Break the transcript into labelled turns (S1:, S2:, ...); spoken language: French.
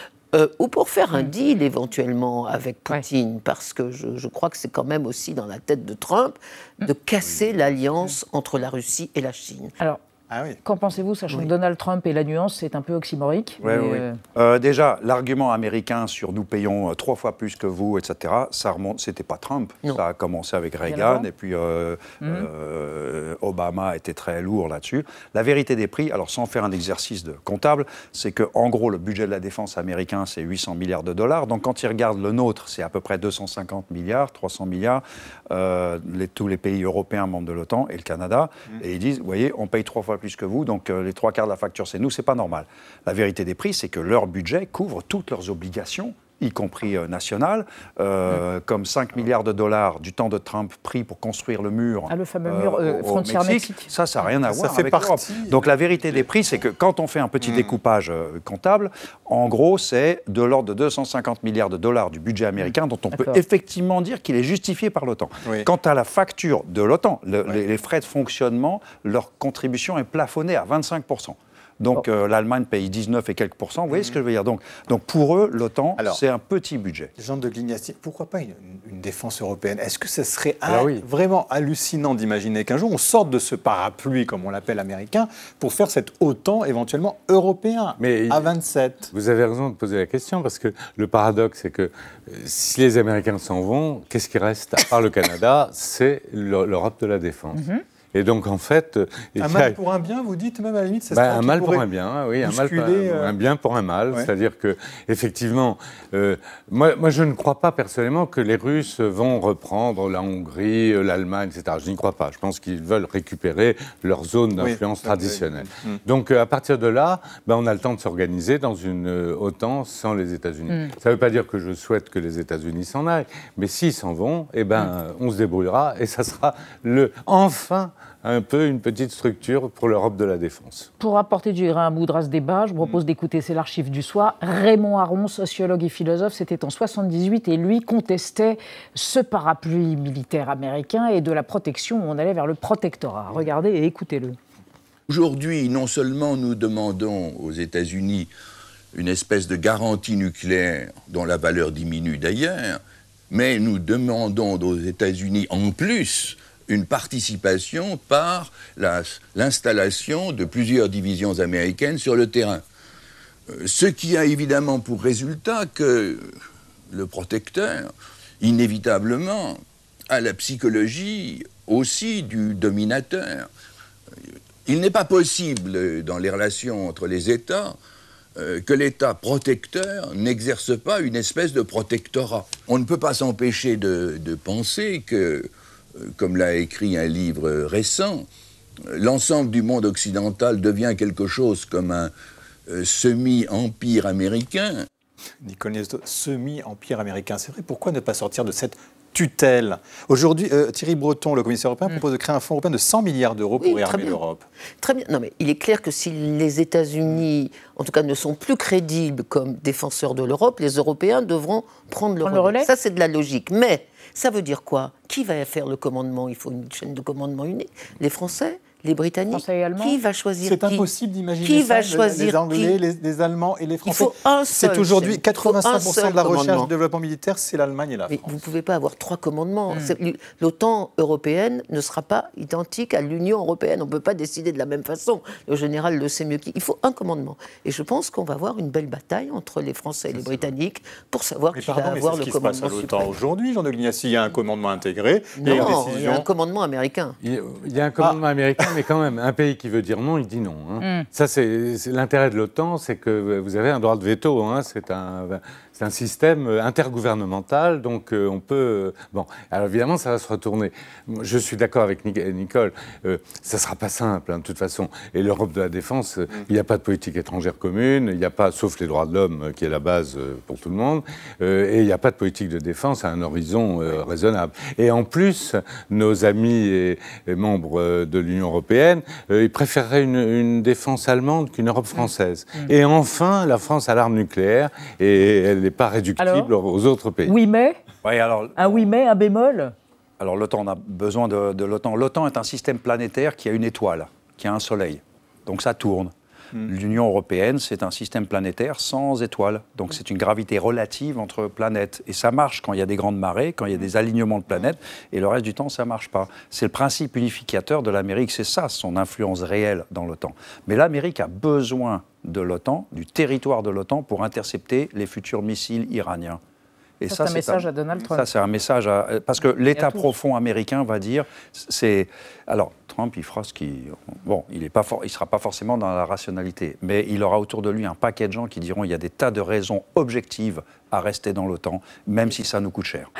S1: Euh, ou pour faire un mm. deal éventuellement avec Poutine, parce que je, je crois que c'est quand même aussi dans la tête de Trump de mm. casser l'alliance entre la Russie et la Chine.
S2: Alors, ah Qu'en pensez-vous, sachant que Donald Trump et la nuance, c'est un peu oxymorique
S3: oui, oui. Euh, euh, Déjà, l'argument américain sur nous payons euh, trois fois plus que vous, etc., ça remonte, c'était pas Trump. Ça a commencé avec Reagan, et puis mmh. Obama était très lourd là-dessus. La vérité des prix, alors sans faire un exercice de comptable, c'est que en gros, le budget de la défense américain, c'est 800 milliards de dollars. Donc quand ils regardent le nôtre, c'est à peu près 250 milliards, 300 milliards, les, tous les pays européens membres de l'OTAN et le Canada, mmh. et ils disent, vous voyez, on paye trois fois plus que vous, donc euh, les trois quarts de la facture, c'est nous, c'est pas normal. La vérité des prix, c'est que leur budget couvre toutes leurs obligations y compris euh, national, euh, comme 5 milliards de dollars du temps de Trump pris pour construire le mur.
S2: Ah, le fameux mur euh, frontière Mexique,
S3: Ça, ça n'a rien à voir avec l'Europe. Donc la vérité des prix, c'est que quand on fait un petit hmm. découpage comptable, en gros, c'est de l'ordre de 250 milliards de dollars du budget américain dont on peut effectivement dire qu'il est justifié par l'OTAN. Quant à la facture de l'OTAN, les frais de fonctionnement, leur contribution est plafonnée à 25 donc euh, l'Allemagne paye 19 et quelques pourcents. Vous voyez ce que je veux dire donc, donc pour eux, l'OTAN, c'est un petit budget.
S4: Jean de Glignassi, pourquoi pas une, défense européenne? Est-ce que ce serait ah vraiment hallucinant d'imaginer qu'un jour on sorte de ce parapluie, comme on l'appelle américain, pour faire cet OTAN éventuellement européen Mais à 27
S5: Vous avez raison de poser la question parce que le paradoxe, c'est que euh, si les Américains s'en vont, qu'est-ce qui reste? À part le Canada C'est l'Europe de la défense. Mm-hmm. Et donc, en fait.
S4: Un mal pour un bien, vous dites, même à la limite,
S5: c'est bah, Un mal pour un bien, oui, un, mal pour, euh, un bien pour un mal. C'est-à-dire que, effectivement, euh, moi, moi, je ne crois pas personnellement que les Russes vont reprendre la Hongrie, euh, l'Allemagne, etc. Je n'y crois pas. Je pense qu'ils veulent récupérer leur zone d'influence traditionnelle. Mm. Donc, à partir de là, ben, on a le temps de s'organiser dans une OTAN sans les États-Unis. Mm. Ça ne veut pas dire que je souhaite que les États-Unis s'en aillent, mais s'ils s'en vont, eh ben, mm. on se débrouillera et ça sera le, enfin un peu une petite structure pour l'Europe de la défense.
S2: Pour apporter du grain à moudre à ce débat, je vous propose d'écouter, c'est l'archive du soir, Raymond Aron, sociologue et philosophe, c'était en 78 et lui contestait ce parapluie militaire américain et de la protection où on allait vers le protectorat. Regardez et écoutez-le.
S6: Aujourd'hui, non seulement nous demandons aux États-Unis une espèce de garantie nucléaire dont la valeur diminue d'ailleurs, mais nous demandons aux États-Unis en plus une participation par l'installation de plusieurs divisions américaines sur le terrain. Euh, ce qui a évidemment pour résultat que le protecteur, inévitablement, a la psychologie aussi du dominateur. Il n'est pas possible, dans les relations entre les États, euh, que l'État protecteur n'exerce pas une espèce de protectorat. On ne peut pas s'empêcher de, penser que, comme l'a écrit un livre récent, l'ensemble du monde occidental devient quelque chose comme un euh, semi-empire américain.
S4: Nicolas semi-empire américain, c'est vrai. Pourquoi ne pas sortir de cette tutelle? Aujourd'hui, euh, Thierry Breton, le commissaire européen, mm. propose de créer un fonds européen de 100 milliards d'euros pour réarmer l'Europe.
S1: Très bien. Non, mais il est clair que si les États-Unis, en tout cas, ne sont plus crédibles comme défenseurs de l'Europe, les Européens devront prendre le, relais. Ça, c'est de la logique. Mais ça veut dire quoi? Qui va faire le commandement? Il faut une chaîne de commandement unique. Les Français? Les Britanniques. Qui va choisir
S4: C'est impossible d'imaginer qui va choisir les Anglais, les, Allemands et les Français. C'est aujourd'hui 85% de la recherche et développement militaire, c'est l'Allemagne et la France.
S1: vous ne pouvez pas avoir trois commandements. Hmm. L'OTAN européenne ne sera pas identique à l'Union européenne. On ne peut pas décider de la même façon. Le général le sait mieux qu'il. Il faut un commandement. Et je pense qu'on va avoir une belle bataille entre les Français et les Britanniques pour savoir qui va avoir le commandement.
S4: Se passe à l'OTAN aujourd'hui, Jean-De Lignassi, il y a un commandement intégré.
S1: Non, il y a un commandement américain.
S5: Il y a un commandement américain mais quand même, un pays qui veut dire non, il dit non. Hein. Mm. Ça, c'est l'intérêt de l'OTAN, c'est que vous avez un droit de veto. Hein. C'est un, c'est un système euh, intergouvernemental, donc euh, on peut. Euh, bon, alors évidemment, ça va se retourner. Je suis d'accord avec Nicole, ça ne sera pas simple, hein, de toute façon. Et l'Europe de la défense, mm. il n'y a pas de politique étrangère commune, il n'y a pas, sauf les droits de l'homme, qui est la base pour tout le monde, et il n'y a pas de politique de défense à un horizon raisonnable. Et en plus, nos amis et, membres de l'Union européenne, ils préféreraient une, défense allemande qu'une Europe mm. française. Et enfin, la France a l'arme nucléaire, et elle n'est pas réductible aux autres pays.
S2: Oui, mais oui, alors, Un oui, mais, un bémol
S3: Alors l'OTAN, on a besoin de, l'OTAN. L'OTAN est un système planétaire qui a une étoile, qui a un soleil. Donc ça tourne. Hmm. L'Union européenne, c'est un système planétaire sans étoiles. Donc c'est une gravité relative entre planètes. Et ça marche quand il y a des grandes marées, quand il y a des alignements de planètes, et le reste du temps, ça ne marche pas. C'est le principe unificateur de l'Amérique, c'est ça, son influence réelle dans l'OTAN. Mais l'Amérique a besoin de l'OTAN, du territoire de l'OTAN, pour intercepter les futurs missiles iraniens.
S2: Et ça, c'est un message à Donald Trump.
S3: Ça, c'est un message à. Parce que l'État profond américain va dire. c'est Alors, Trump, il fera ce qui. Bon, il ne il sera pas forcément dans la rationalité, mais il aura autour de lui un paquet de gens qui diront il y a des tas de raisons objectives à rester dans l'OTAN, même si ça nous coûte cher.